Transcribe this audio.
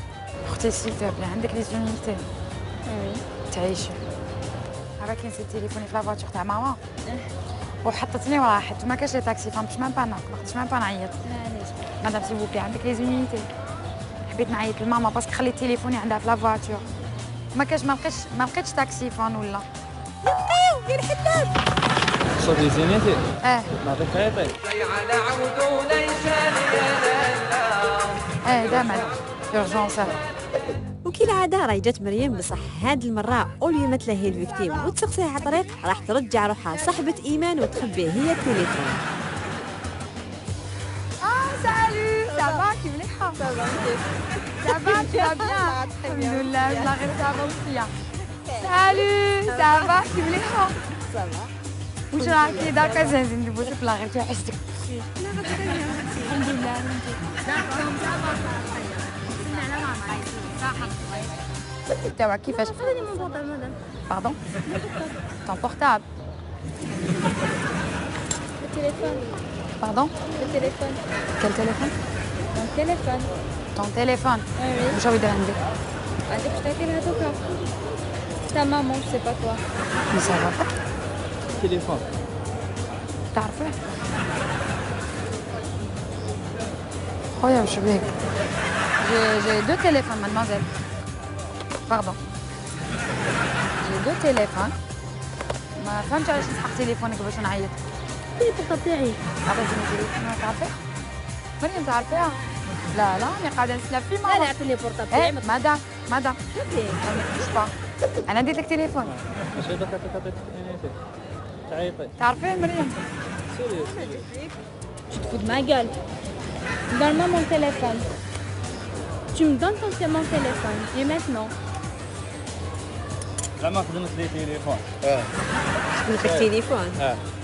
أختي سيل بلا عندك لي زونيتي وي تعيشي هذا كي نسيت تليفوني في لافواتور تاع ماما. وحطتني وراحت وما كاش لي طاكسي فهمتش مام با ما قدرتش مام با نعيط مدام سي بوبلي عندك لي زونيتي حبيت نعيط لماما باسكو خليت تليفوني عندها في لافواتور ما كاش ما لقيتش ما لقيتش طاكسي فون ولا. صوت زينيتي آه. نعطيك عيطي آه دائما. اورجونس وكي العاده راهي جات مريم بصح هاد المرة. اولي ما تلهي الفيكتيم وتسقسيها على الطريق راح ترجع روحها صاحبة إيمان وتخبيه هي التليفون. آه سالو سافا كي مليحه سافا سافا tu vas bien? الحمد لله لا غير سافا وسيا سالو سافا كي مليحه صافا وش راكي داكا زين ندبوسك لا غير توحشتك الحمد لله توا كيفاش خذني من بوطه مدام باردون طون بورتابل التليفون باردون التليفون كل تليفون التليفون طون تليفون وي واش هو يدير عندك عندك باش تعطي لها دوكا تا مامون سي با كوا مي سافا تليفون تعرفيه خويا وش بيك جي جي دو تيليفون مادموزيل باردون جي دو تيليفون ما فهمتش علاش نسحق تليفونك باش نعيط في البوطه تاعي عطيتيني تليفون ما تعرفيه مريم تعرفيها لا لا أنا قاعدة نسلف في لا لا ماما عطيني البوطه تاعي إيه مدام ما نكتبش با أنا اديت لك تليفون. تعرفيه مريم؟ Tu te fous de ma gueule. Donne-moi mon téléphone. Tu me donnes ton, mon téléphone. Et maintenant. خدمت لي تليفون. في التليفون آه